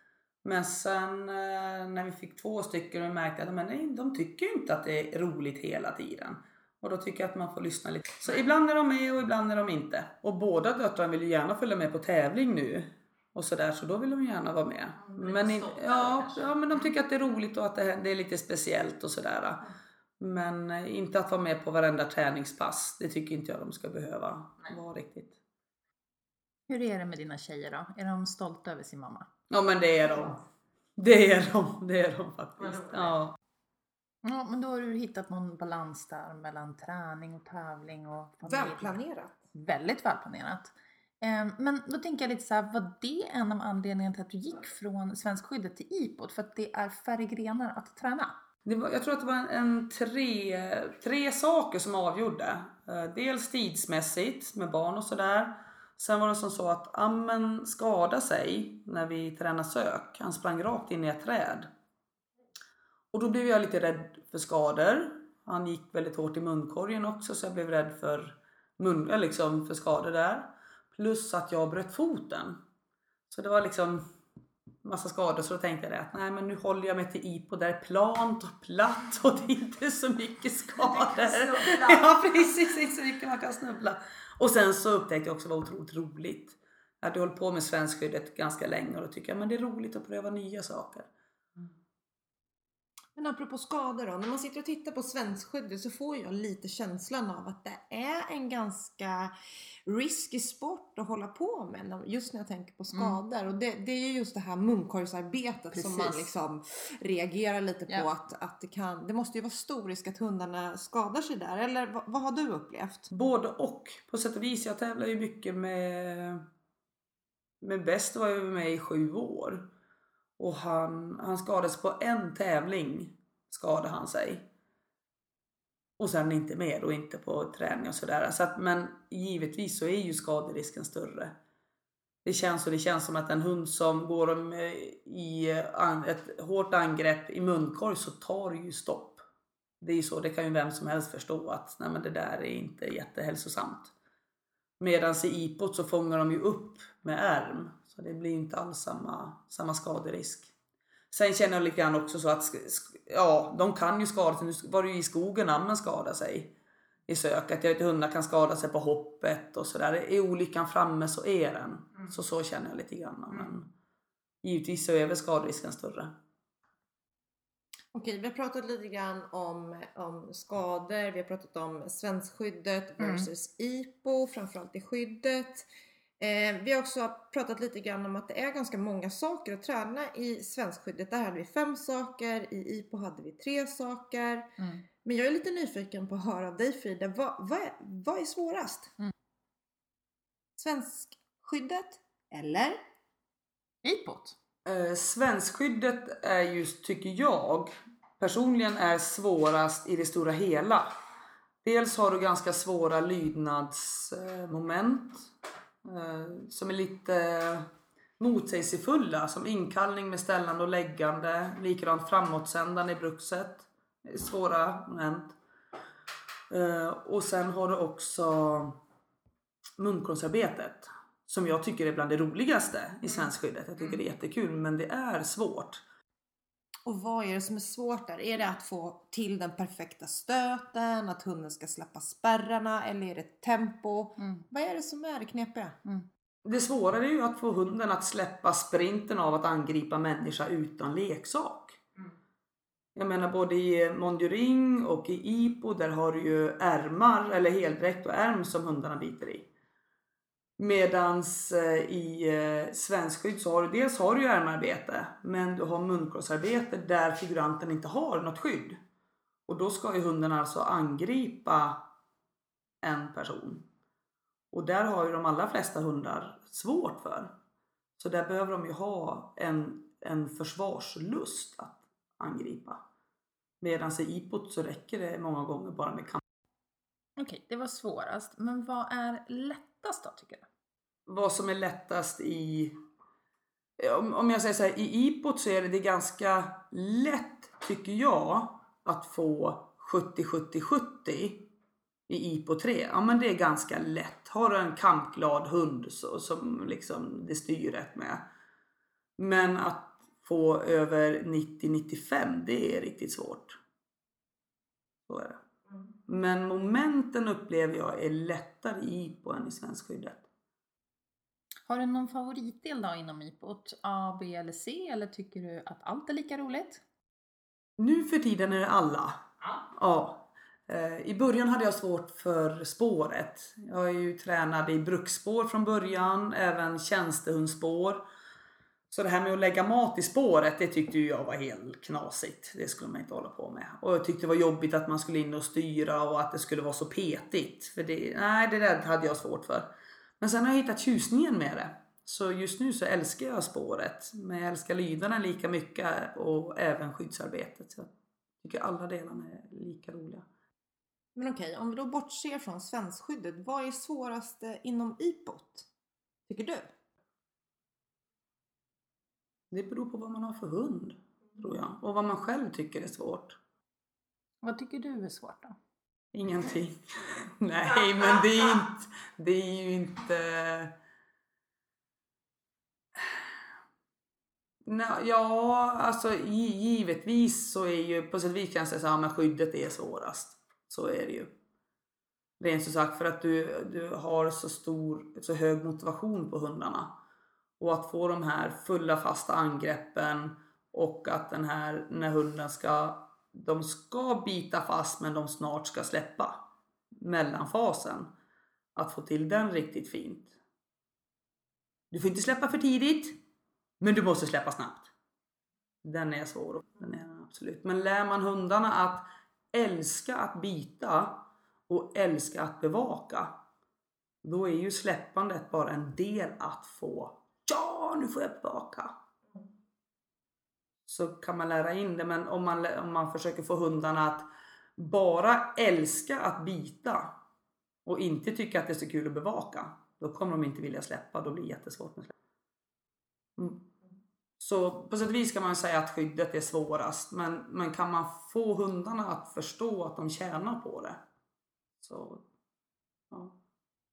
Men sen eh, när vi fick två stycken och märkte att men nej, de tycker inte att det är roligt hela tiden. Och då tycker jag att man får lyssna lite. Så ibland är de med och ibland är de inte. Och båda döttrarna vill ju gärna följa med på tävling nu. Och sådär, så då vill de gärna vara med. Men, in, ja, ja, men de tycker att det är roligt och att det, det är lite speciellt och sådär. Men eh, inte att vara med på varenda träningspass. Det tycker inte jag de ska behöva vara riktigt. Hur är det med dina tjejer då? Är de stolta över sin mamma? Ja men det är de. Det är de. Det är de faktiskt. Ja. Ja, men då har du hittat någon balans där mellan träning och tävling och familj. Välplanerat. Väldigt välplanerat. Ehm, men då tänker jag lite så här, var det en av anledningarna till att du gick från svenskskyddet till IPOD? För att det är färre grenar att träna? Det var, jag tror att det var en, en tre, tre saker som avgjorde. Eh, dels tidsmässigt med barn och sådär. Sen var det som så att Ammen skadade sig när vi tränade sök. Han sprang rakt in i ett träd. Och då blev jag lite rädd för skador. Han gick väldigt hårt i munkorgen också så jag blev rädd för, mun, eh, liksom för skador där. Plus att jag bröt foten. Så det var liksom massa skador så då tänkte jag det att nej men nu håller jag mig till IPO där det är plant och platt och det är inte så mycket skador. Ja precis, inte så mycket man kan snubbla. Och sen så upptäckte jag också vad otroligt roligt. Jag hade hållit på med svenskskyddet ganska länge och då tycker jag men det är roligt att pröva nya saker. Men apropå skador då, när man sitter och tittar på svenskskyddet så får jag lite känslan av att det är en ganska risky sport att hålla på med just när jag tänker på skador. Och det, det är ju just det här munkorgsarbetet som man Precis. liksom reagerar lite på Ja. att, att det kan, det måste ju vara stor risk att hundarna skadar sig där. Eller vad, vad har du upplevt? Både och. På sätt och vis. Jag tävlar ju mycket med... Med bäst var jag med i sju år. Och han, han skadades på en tävling. Skadade han sig. Och sen inte mer och inte på träning och sådär. Så att, men givetvis så är ju skaderisken större. Det känns och det känns som att en hund som går om, eh, i eh, ett hårt angrepp i munkorg så tar det ju stopp. Det är ju så, det kan ju vem som helst förstå att nej men det där är inte jättehälsosamt. Medan i ipot så fångar de ju upp med ärm. Så det blir inte alls samma, samma skaderisk. Sen känner jag lite grann också så att ja, de kan ju skada sig. Nu var det ju i skogen ammen skada sig i söket. Jag vet hundar kan skada sig på hoppet och sådär. Är olyckan framme så är den. Så så känner jag lite grann. Men givetvis så är väl skaderisken större. Okej, vi har pratat lite grann om, om skador, vi har pratat om svenskskyddet Mm. versus IPO, framförallt i skyddet. Eh, vi har också pratat lite grann om att det är ganska många saker att träna i svenskskyddet. Där hade vi fem saker, i IPO hade vi tre saker. Mm. Men jag är lite nyfiken på att höra av dig Frida, vad, vad, är, vad är svårast? Mm. Svenskskyddet eller? Ipot. Eh, svenskskyddet är just, tycker jag, personligen är svårast i det stora hela. Dels har du ganska svåra lydnadsmoment eh, som är lite motsägelsefulla som inkallning med ställande och läggande, likadant framåtsändande i bruxet. Är Svåra moment. Eh, och sen har du också munkorgsarbetet som jag tycker är bland det roligaste i svenskskyddet. Jag tycker det är jättekul men det är svårt. Och vad är det som är svårt där? Är det att få till den perfekta stöten? Att hunden ska släppa spärrarna? Eller är det tempo? Mm. Vad är det som är det knepiga? Det svåra är ju att få hunden att släppa sprinten av att angripa människa utan leksak. Jag menar både i Monduring och i Ipo där har du ju ärmar eller heldräkt och ärm som hundarna biter i. Medans eh, i eh, svenskskydd så har du dels har du ju ärmarbete men du har munkorgsarbete där figuranten inte har något skydd. Och då ska ju hunden alltså angripa en person. Och där har ju de allra flesta hundar svårt för. Så där behöver de ju ha en, en försvarslust att angripa. Medan i ipot så räcker det många gånger bara med kamp. Okej, det var svårast. Men vad är lättast då tycker du? Vad som är lättast i... Om, om jag säger så här, i ipot så är det, det ganska lätt tycker jag att få 70-70-70 i IPO 3. Ja men det är ganska lätt. Har du en kampglad hund så, som liksom det styr rätt med. Men att få över 90-95 det är riktigt svårt. Så är det. Men momenten upplever jag är lättare i IPO än i svenskskyddet. Har du någon favoritdel då inom IPOT? A, B eller C? Eller tycker du att allt är lika roligt? Nu för tiden är det alla. Ja. Eh, I början hade jag svårt för spåret. Jag är ju tränad i bruksspår från början, även tjänstehundsspår. Så det här med att lägga mat i spåret, det tyckte ju jag var helt knasigt. Det skulle man inte hålla på med. Och jag tyckte det var jobbigt att man skulle in och styra och att det skulle vara så petigt. För det, nej, det där hade jag svårt för. Men sen har jag hittat tjusningen med det. Så just nu så älskar jag spåret. Men jag älskar lydnaderna lika mycket och även skyddsarbetet. Så jag tycker alla delarna är lika roliga. Men okej, om vi då bortser från svenskskyddet, vad är svårast inom IPOT? Tycker du? Det beror på vad man har för hund, tror jag. Och vad man själv tycker är svårt. Vad tycker du är svårt då? Ingenting. Nej, men det är inte... Det är ju inte... Ja, alltså gi- givetvis så är ju på sätt och vis kan jag säga så här, men skyddet är svårast. Så är det ju. Rent så sagt för att du, du har så stor, så hög motivation på hundarna. Och att få de här fulla fasta angreppen och att den här, när hunden ska, de ska bita fast men de snart ska släppa. Mellanfasen. Att få till den riktigt fint. Du får inte släppa för tidigt. Men du måste släppa snabbt. Den är svår. Den är absolut. Men lär man hundarna att älska att bita och älska att bevaka. Då är ju släppandet bara en del att få. Ja, nu får jag bevaka. Så kan man lära in det. Men om man, om man försöker få hundarna att bara älska att bita och inte tycka att det är så kul att bevaka. Då kommer de inte vilja släppa. Då blir det jättesvårt med släpp. Mm. Så på sätt och vis kan man säga att skyddet är svårast. Men, men kan man få hundarna att förstå att de tjänar på det. Så, ja.